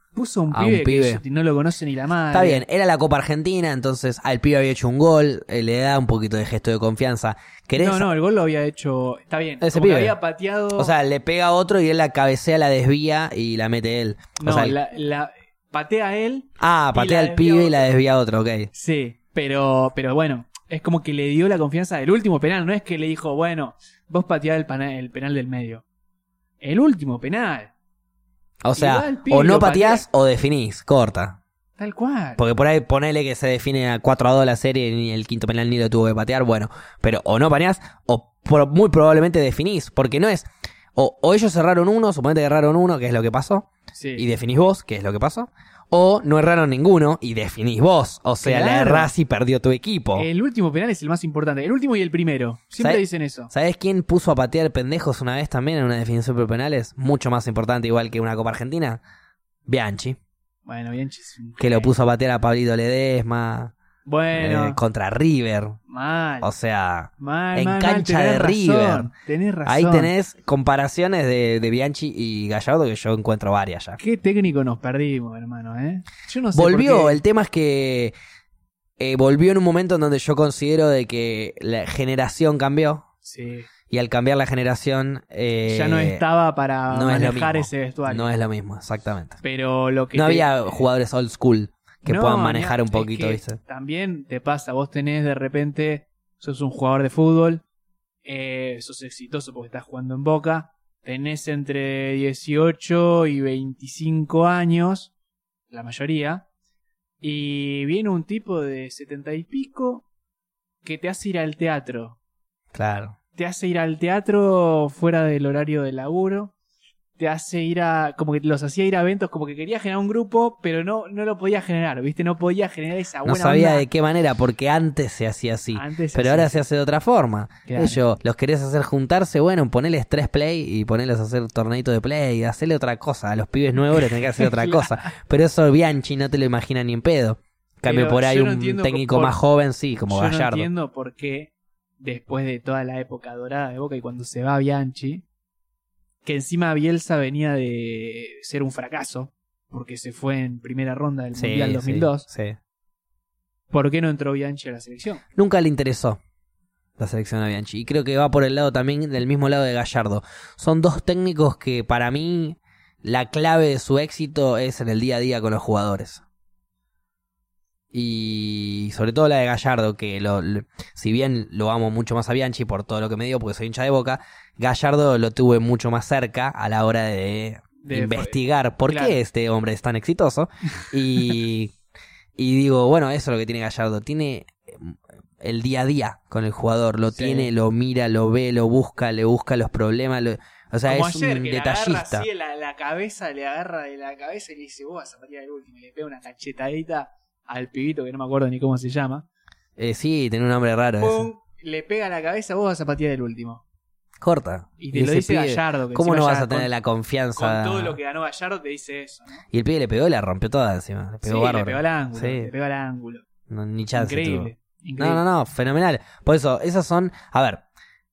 Puso un A un pibe, pibe. que yo- no lo conoce ni la madre. Está bien, era la Copa Argentina, entonces al pibe había hecho un gol, eh, le da un poquito de gesto de confianza. ¿Querés? No, no, el gol lo había hecho. Está bien. Ese como que pibe. había pateado. O sea, le pega a otro y él la cabecea, la desvía y la mete él. O no, sea, la, la- patea él, ah, patea la al desvía pibe y otro. la desvía a otro, ok. sí. Pero, pero bueno, es como que le dio la confianza del último penal. No es que le dijo, bueno, vos pateás el, pana- el penal del medio. El último penal. O va sea, al pibe o y no lo patea. pateás o definís, corta. Tal cual. Porque por ahí ponele que se define a 4 a 2 la serie y el quinto penal ni lo tuvo que patear, bueno. Pero o no pateás o pro- muy probablemente definís, porque no es... O, o ellos cerraron uno, suponete que erraron uno, que es lo que pasó. Sí. y definís vos, qué es lo que pasó. O no erraron ninguno y definís vos. O sea, la Claro. Eh, errás y perdió tu equipo. El último penal es el más importante. El último y el primero. Siempre Oh. ¿Sabes? dicen eso. ¿Sabés quién puso a patear pendejos una vez también en una definición por penales? Mucho más importante, igual que una Copa Argentina. Bianchi, Bueno, bien chis- que lo puso a patear a Pablito Ledesma Bueno, eh, contra River. mal. O sea, mal, en mal, mal, cancha tenés de razón, River. Tenés razón. ahí tenés comparaciones de, de Bianchi y Gallardo que yo encuentro varias ya. Qué técnico nos perdimos, hermano, ¿eh? Yo no sé por volvió, qué. el tema es que eh, volvió en un momento en donde yo considero de que la generación cambió Sí. y al cambiar la generación eh, ya no estaba para no es lo manejar mismo. ese vestuario. no es lo mismo, exactamente. Pero lo que No te- había jugadores old school que No, puedan manejar no, un es poquito, que ¿viste? También te pasa, vos tenés de repente, sos un jugador de fútbol, eh, sos exitoso porque estás jugando en Boca, tenés entre 18 y 25 años, la mayoría, y viene un tipo de 70 y pico que te hace ir al teatro, Claro. te hace ir al teatro fuera del horario de laburo, te hace ir a, como que los hacía ir a eventos, como que quería generar un grupo, pero no, no lo podía generar, ¿viste? No podía generar esa No buena sabía onda. de qué manera, porque antes se hacía así. Antes se pero hacía ahora así. se hace de otra forma. Claro. Ellos los querés hacer juntarse, bueno, poneles tres play y ponelos a hacer torneito de play, hacele otra cosa. A los pibes nuevos les tenés que hacer otra Claro. cosa. Pero eso Bianchi no te lo imagina ni en pedo. Cambio Pero por ahí yo no un entiendo técnico por- más joven, sí, como Yo no Gallardo. entiendo por qué, después de toda la época dorada de Boca y cuando se va Bianchi, que encima Bielsa venía de ser un fracaso, porque se fue en primera ronda del Sí, Mundial sí, 2002, sí. ¿por qué no entró Bianchi a la selección? Nunca le interesó la selección a Bianchi. Y creo que va por el lado también, del mismo lado de Gallardo. Son dos técnicos que para mí la clave de su éxito es en el día a día con los jugadores. Y sobre todo la de Gallardo, que lo- lo- si bien lo amo mucho más a Bianchi por todo lo que me dio, porque soy hincha de boca, Gallardo lo tuve mucho más cerca a la hora de De- investigar por claro. qué este hombre es tan exitoso. Y, y digo, bueno, eso es lo que tiene Gallardo. Tiene eh, el día a día con el jugador. Lo Sí. tiene, lo mira, lo ve, lo busca, le busca los problemas. lo- o sea, Como es ayer, un que le agarra detallista. así la, la cabeza, le agarra de la cabeza y le dice, vos vas a partir del último. Y le pega una cachetadita al pibito que no me acuerdo ni cómo se llama. Eh, sí, tiene un nombre raro. ese. Pum, le pega la cabeza, vos vas a patear el último. Corta. Y te lo ese dice pibe, Gallardo. Que ¿Cómo encima no ya vas a tener con, la confianza? Con todo lo que ganó Gallardo te dice eso, ¿no? Y el pibe le pegó y la rompió toda encima. Le pegó sí, bárbaro. le pegó al ángulo, Sí. le pegó al ángulo. No, ni chance. tuvo. increíble. No, increíble. no, no, fenomenal. Por eso, esas son. A ver.